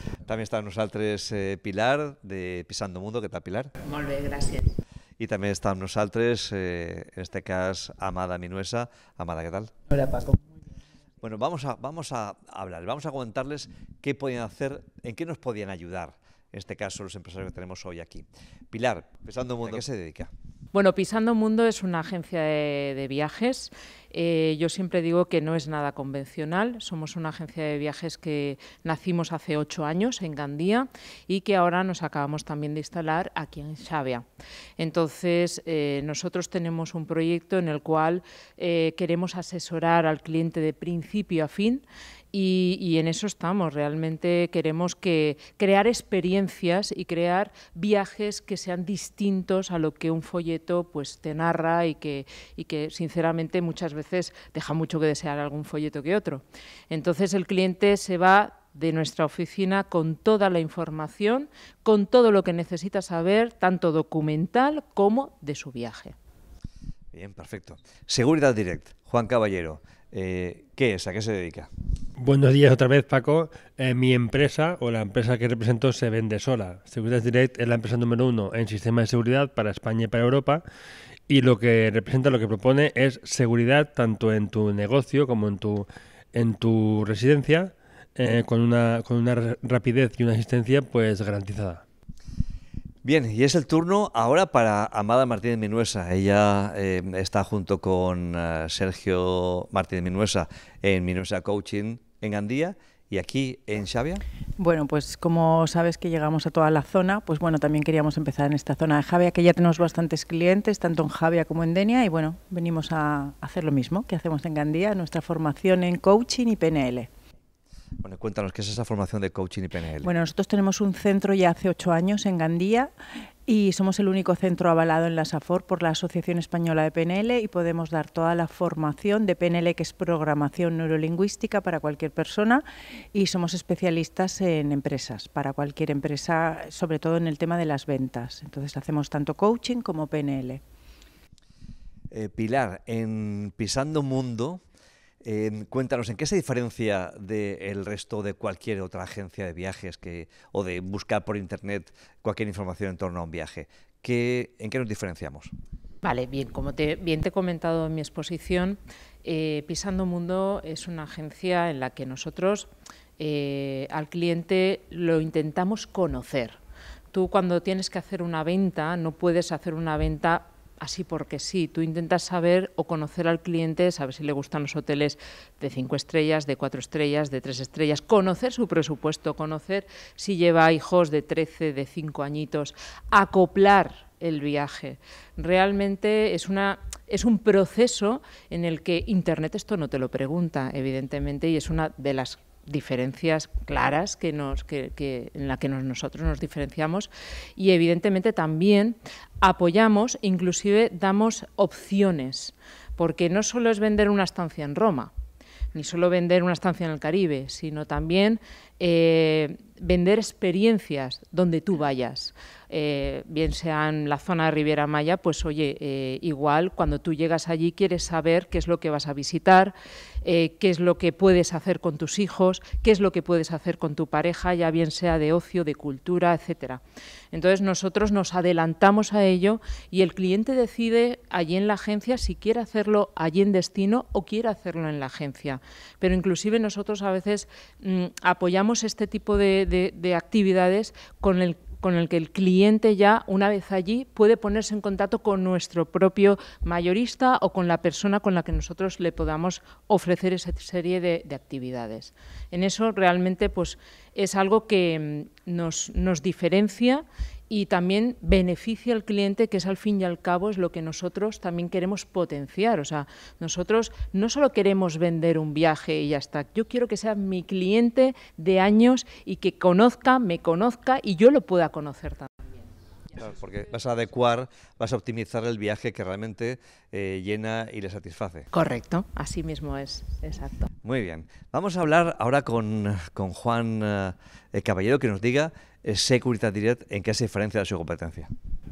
També està amb nosaltres eh, Pilar, de Pisando Mundo. Què tal, Pilar? Molt bé, gràcies. I també està amb nosaltres, eh, en este cas, Amada Minuesa. Amada, ¿qué tal? Hola, Paco. Bueno, vamos a, vamos a hablar, vamos a comentarles qué podían hacer, en qué nos podían ayudar, en este caso, los empresarios que tenemos hoy aquí. Pilar, Pisando Mundo, ¿a qué se dedica? Bueno, Pisando Mundo es una agencia de, viajes. Eh, yo siempre digo que no es nada convencional. Somos una agencia de viajes que nacimos hace ocho años en Gandía y que ahora nos acabamos también de instalar aquí en Xavia. Entonces, eh, nosotros tenemos un proyecto en el cual eh, queremos asesorar al cliente de principio a fin y, en eso estamos. Realmente queremos que crear experiencias y crear viajes que sean distintos a lo que un folleto pues te narra y que, y que sinceramente muchas veces deja mucho que desear algún folleto que otro. Entonces el cliente se va de nuestra oficina con toda la información, con todo lo que necesita saber, tanto documental como de su viaje. Bien, perfecto. Seguridad Direct, Juan Caballero, eh, ¿qué es? ¿A qué se dedica? Buenos días otra vez, Paco. Eh, mi empresa o la empresa que represento se vende sola. Seguridad Direct es la empresa número uno en sistema de seguridad para España y para Europa. Y lo que representa, lo que propone es seguridad tanto en tu negocio como en tu, en tu residencia, eh, con, una, con una rapidez y una asistencia pues garantizada. Bien, y es el turno ahora para Amada Martínez Minuesa. Ella eh, está junto con uh, Sergio Martínez Minuesa en Minuesa Coaching en Gandía y aquí en Xavia. Bueno, pues como sabes que llegamos a toda la zona, pues bueno, también queríamos empezar en esta zona de Javia, que ya tenemos bastantes clientes, tanto en Javia como en Denia, y bueno, venimos a hacer lo mismo que hacemos en Gandía, nuestra formación en coaching y PNL. Bueno, cuéntanos, ¿qué es esa formación de coaching y PNL? Bueno, nosotros tenemos un centro ya hace ocho años en Gandía y somos el único centro avalado en la SAFOR por la Asociación Española de PNL y podemos dar toda la formación de PNL, que es programación neurolingüística para cualquier persona y somos especialistas en empresas, para cualquier empresa, sobre todo en el tema de las ventas. Entonces hacemos tanto coaching como PNL. Eh, Pilar, en Pisando Mundo, eh, cuéntanos, ¿en qué se diferencia del resto de cualquier otra agencia de viajes que, o de buscar por internet cualquier información en torno a un viaje? ¿Qué, ¿En qué nos diferenciamos? Vale, bien, como bien te he comentado en mi exposición, eh, Pisando Mundo es una agencia en la que nosotros eh, al cliente lo intentamos conocer. Tú cuando tienes que hacer una venta no puedes hacer una venta así porque sí. Tú intentas saber o conocer al cliente, saber si le gustan los hoteles de cinco estrellas, de cuatro estrellas, de tres estrellas, conocer su presupuesto, conocer si lleva hijos de 13, de 5 añitos, acoplar el viaje. Realmente es una es un proceso en el que Internet esto no te lo pregunta, evidentemente, y es una de las diferencias claras que nos, que, que, en la que nos, nosotros nos diferenciamos y evidentemente también apoyamos, inclusive damos opciones, porque no solo es vender una estancia en Roma, ni solo vender una estancia en el Caribe, sino también eh, vender experiencias donde tú vayas. Eh, bien sea en la zona de Riviera Maya, pues oye, eh, igual cuando tú llegas allí quieres saber qué es lo que vas a visitar, qué es lo que puedes hacer con tus hijos, qué es lo que puedes hacer con tu pareja, ya bien sea de ocio, de cultura, etcétera. Entonces nosotros nos adelantamos a ello y el cliente decide allí en la agencia si quiere hacerlo allí en destino o quiere hacerlo en la agencia. Pero inclusive nosotros a veces mmm, apoyamos este tipo de, de, de actividades con el con el que el cliente ya, una vez allí, puede ponerse en contacto con nuestro propio mayorista o con la persona con la que nosotros le podamos ofrecer esa serie de, de actividades. En eso realmente pues, es algo que mm, nos, nos diferencia y también beneficia al cliente, que es al fin y al cabo es lo que nosotros también queremos potenciar. O sea, nosotros no solo queremos vender un viaje y ya está, yo quiero que sea mi cliente de años y que conozca, me conozca y yo lo pueda conocer también. Claro, porque vas a adecuar, vas a optimizar el viaje que realmente eh, llena y le satisface. Correcto, así mismo es, exacto. Muy bien. Vamos a hablar ahora con, con Juan eh, Caballero que nos diga eh, Securitas Direct en qué se diferencia de su competencia.